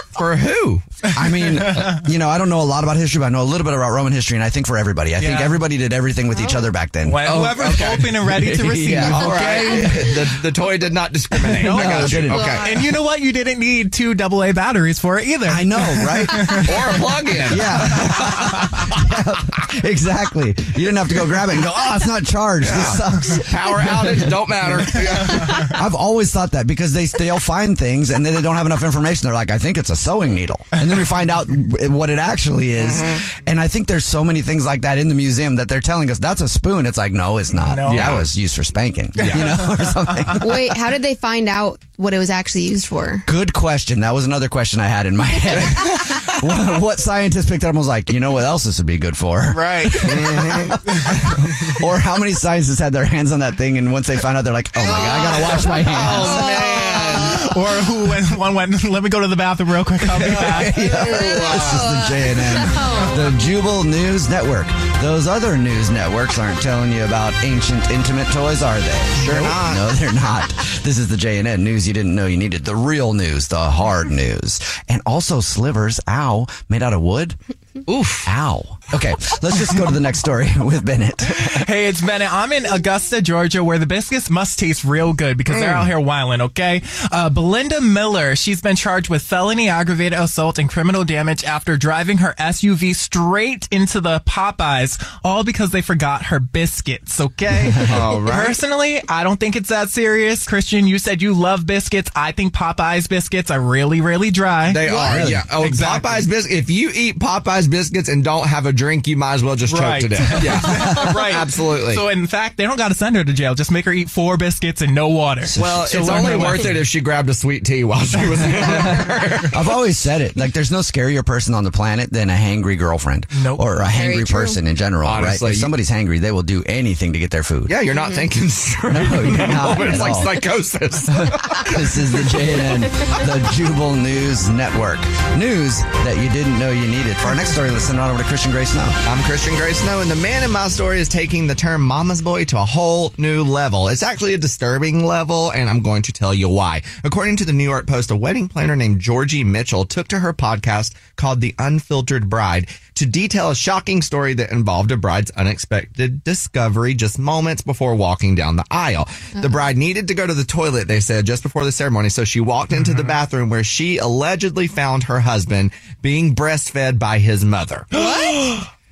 For who? I mean, you know, I don't know a lot about history, but I know a little bit about Roman history, and I think for everybody. I think Yeah. everybody did everything with each other back then. Wh- whoever's open and ready to receive. Oh, Yeah. All right. the, the toy did not discriminate. I got you. Okay. And you know what? You didn't need two AA batteries for it either. I know, right? or a plug-in. Yeah. Yep, exactly. You didn't have to go grab it and go, oh, it's not charged. This sucks. Power outage, don't matter. Mm-hmm. I've always thought that because they, they'll find things and then they don't have enough information. They're like, I think it's a sewing needle. And then we find out what it actually is. And I think there's so many things like that in the museum that they're telling us that's a spoon. It's like, no, it's not. No. That was used for spanking, you know, or something. Wait, how did they find out what it was actually used for? Good question. That was another question I had in my head. what, what scientist picked it up and was like, you know what else this would be good for? Right. Mm-hmm. or how many scientists had their hands on that thing and once they found out, they're like, oh my God, I gotta wash my hands. or who went, one went, let me go to the bathroom real quick. I'll be back. This is the JNN, the Jubal News Network. Those other news networks aren't telling you about ancient intimate toys, are they? Sure not. No, they're not. This is the JNN news you didn't know you needed. The real news, the hard news, and also slivers. Ow, made out of wood. Oof. Ow. Okay, let's just go to the next story with Bennett. hey, it's Bennett. I'm in Augusta, Georgia, where the biscuits must taste real good because they're Mm. out here wilding, okay? Uh, Belinda Miller, she's been charged with felony aggravated assault and criminal damage after driving her SUV straight into the Popeyes guys, all because they forgot her biscuits, okay? All right. Personally, I don't think it's that serious. Christian, you said you love biscuits. I think Popeye's biscuits are really, really dry. They are, yeah. Oh, Popeye's biscuit. If you eat Popeye's biscuits and don't have a drink, you might as well just Right. choke to death. Yeah, right. Absolutely. So in fact, they don't got to send her to jail. Just make her eat four biscuits and no water. well, She'll it's learn only her worth lesson. it if she grabbed a sweet tea while she was. I've always said it. Like, there's no scarier person on the planet than a hangry girlfriend. Nope. Or a Very hangry true. person in general, Honestly, right? If you- somebody's hangry, they will do anything to get their food. Yeah, you're not Mhm. thinking straight. No, you're not Oh, It's at like all. psychosis. Oh, this is the JNN, the Jubal News Network. News that you didn't know you needed. For our next story, let's send it on over to Christian Gray Snow. I'm Christian Gray Snow, and the man in my story is taking the term mama's boy to a whole new level. It's actually a disturbing level, and I'm going to tell you why. According to the New York Post, a wedding planner named Georgie Mitchell took to her podcast called The Unfiltered Bride to detail a shocking story that involved a bride's unexpected discovery just moments before walking down the aisle. Uh-huh. The bride needed to go to the toilet, they said, just before the ceremony, so she walked into Uh-huh. the bathroom where she allegedly found her husband being breastfed by his mother. What?